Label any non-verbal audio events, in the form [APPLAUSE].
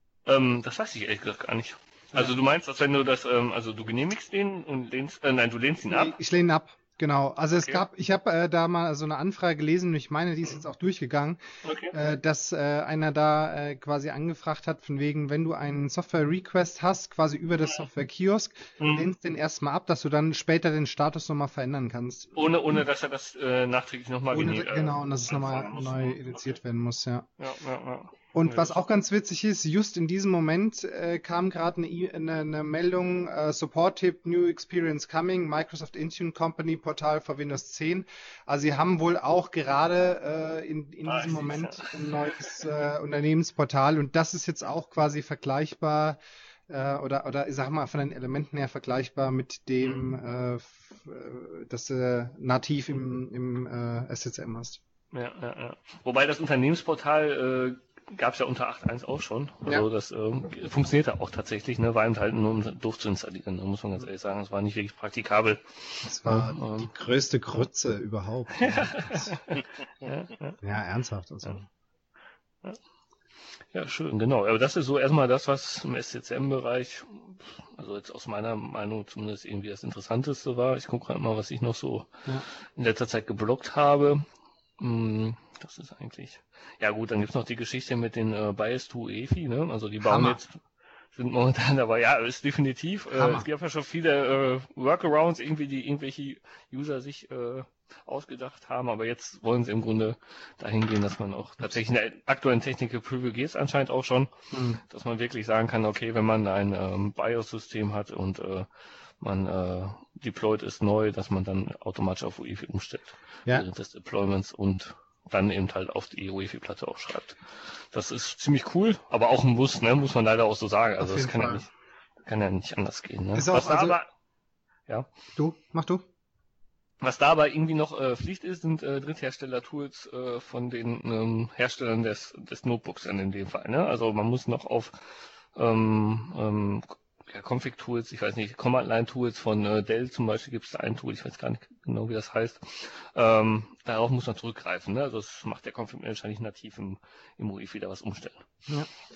Ähm, das weiß ich ehrlich gesagt gar nicht. Also du meinst, dass wenn du das, ähm, also du genehmigst den und lehnst, äh, nein, du lehnst ihn ab? Ich lehne ihn ab. Genau, also es gab, ich habe äh, da mal so eine Anfrage gelesen, und ich meine, die ist jetzt auch durchgegangen, okay. äh, dass äh, einer da äh, quasi angefragt hat, von wegen, wenn du einen Software-Request hast, quasi über das Software-Kiosk, mhm. lehnst den erstmal ab, dass du dann später den Status nochmal verändern kannst. Ohne, ohne dass er das äh, nachträglich nochmal Genau, und dass es nochmal neu ediziert werden muss, ja. Ja, ja, ja. Und was auch ganz witzig ist, just in diesem Moment äh, kam gerade eine, e-, eine, eine, Meldung, äh, Support-Tip, New Experience Coming, Microsoft Intune Company Portal für Windows 10. Also sie haben wohl auch gerade äh, in, in diesem Moment ein neues äh, Unternehmensportal und das ist jetzt auch quasi vergleichbar äh, oder, oder ich sag mal von den Elementen her vergleichbar mit dem, mhm. äh, das äh, nativ im, im SSM hast. Ja, ja, ja. Wobei das Unternehmensportal gab es ja unter 8.1 auch schon. Also ja. das äh, funktionierte auch tatsächlich, ne? war eben halt nur um doof zu installieren, da muss man ganz ehrlich sagen. Es war nicht wirklich praktikabel. Das war ähm, die größte Grütze überhaupt. [LAUGHS] ja, ja, ja, ernsthaft. Also. Ja. ja, schön, genau. Aber das ist so erstmal das, was im SCCM-Bereich, also jetzt aus meiner Meinung zumindest irgendwie das Interessanteste war. Ich gucke gerade mal, was ich noch so in letzter Zeit geblockt habe. Hm, das ist eigentlich. Ja gut, dann gibt's noch die Geschichte mit den äh, Bias to EFI, ne? Also die bauen Hammer. jetzt sind momentan [LAUGHS] dabei, ja, ist definitiv. Äh, es gibt ja schon viele äh, Workarounds, irgendwie, die irgendwelche User sich äh, ausgedacht haben, aber jetzt wollen sie im Grunde dahin gehen, dass man auch tatsächlich in der aktuellen Technik Preview geht anscheinend auch schon, mhm. dass man wirklich sagen kann, okay, wenn man ein ähm, BIOS-System hat und äh, man äh, deployt ist neu, dass man dann automatisch auf UEFI umstellt ja. während des Deployments und dann eben halt auf die UEFI-Platte auch schreibt. Das ist ziemlich cool, aber auch ein Muss, ne, muss man leider auch so sagen. Also das kann ja nicht, kann ja nicht anders gehen. Ne? Ist auch, Was also, aber, ja. Du, mach du. Was da aber irgendwie noch äh, Pflicht ist, sind äh, Dritthersteller-Tools äh, von den ähm, Herstellern des, des Notebooks in dem Fall. Ne? Also man muss noch auf ähm, ähm, ja, Config-Tools, ich weiß nicht, Command-Line-Tools von äh, Dell zum Beispiel gibt es da ein Tool, ich weiß gar nicht genau, wie das heißt. Ähm, darauf muss man zurückgreifen. Ne? Also das macht der Config-Manager nicht nativ im, im UEFI wieder was umstellen. Ja. [CLEARS THROAT]